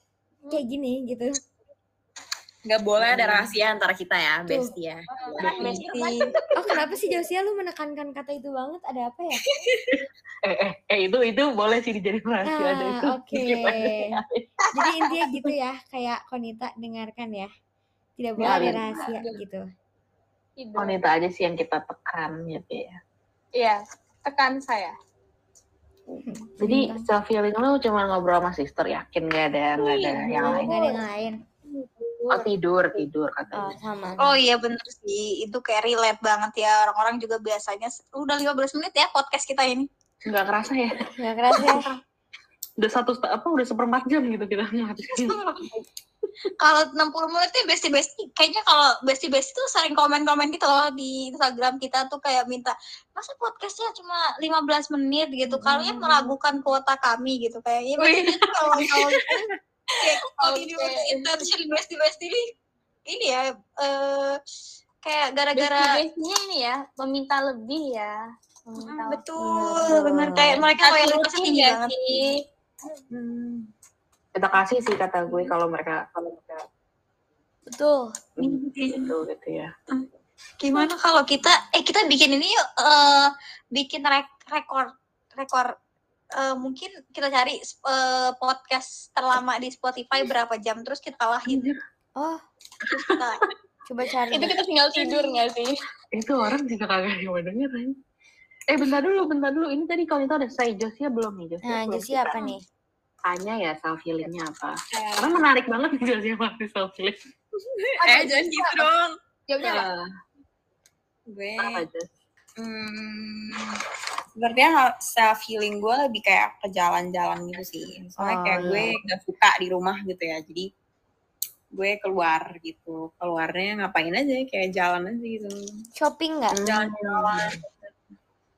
kayak gini gitu. Nggak boleh ada rahasia antara kita ya, Tuh. Besti ya. Besti. Oh kenapa sih Josia lu menekankan kata itu banget? Ada apa ya? Eh, eh, eh, itu itu boleh sih dijadiin rahasia ada itu. Ah, oke. Jadi intinya gitu ya. Kayak Konita dengarkan ya. Tidak boleh Ya, ada rahasia gitu. Wanita aja sih yang kita tekan gitu ya. iya tekan saya Jadi self healing lu cuma ngobrol sama sister yakin gak ada nggak ada yang Oh, lain. nggak ada yang lain. Oh tidur tidur Oh katanya. sama. Oh iya bener sih, itu kayak relate banget ya. Orang-orang juga biasanya, udah 15 menit ya podcast kita ini. Nggak kerasa ya. Nggak kerasa ya. Udah satu apa udah seperempat jam gitu kita menghabiskan. Kalau 60 menit nih besti-besti, kayaknya kalau besti-besti tuh sering komen-komen gitu loh di Instagram kita tuh kayak minta, masa podcastnya cuma 15 menit gitu, kalian Hmm. meragukan kuota kami gitu. Kayaknya besti itu kalau kalau kayak kalau ini ini, ini ya, eh, kayak gara-gara Besti-bestinya ini ya meminta lebih ya meminta Hmm, betul, Betul. bener kayak mereka loyalitasnya tinggi ya banget. sih Hmm. Kita kasih sih kata gue kalau mereka kalau mereka Betul. gitu gitu ya. Gimana kalau kita eh kita bikin ini yuk eh bikin rek rekor rekor eh, mungkin kita cari eh, podcast terlama di Spotify berapa jam terus kita kalahin Oh terus kita coba cari. itu kita tinggal tidur nggak sih Itu orang juga kagak yang mau denger kan. Eh bentar dulu, bentar dulu. Ini tadi kalau itu ada say Josia belum nih? Josia Nah Josia apa nih? Tanya ya self healingnya apa? Eh, Karena menarik banget nih Josia pasti self healing. Eh, jangan gitu dong. jawabnya apa? Uh, Gue, apa hmm, sepertinya self healing gue lebih kayak ke jalan-jalan gitu sih. Soalnya Oh, kayak iya. gue gak suka di rumah gitu ya. Jadi gue keluar gitu. Keluarnya ngapain aja kayak jalan aja gitu. Shopping nggak? Jalan-jalan.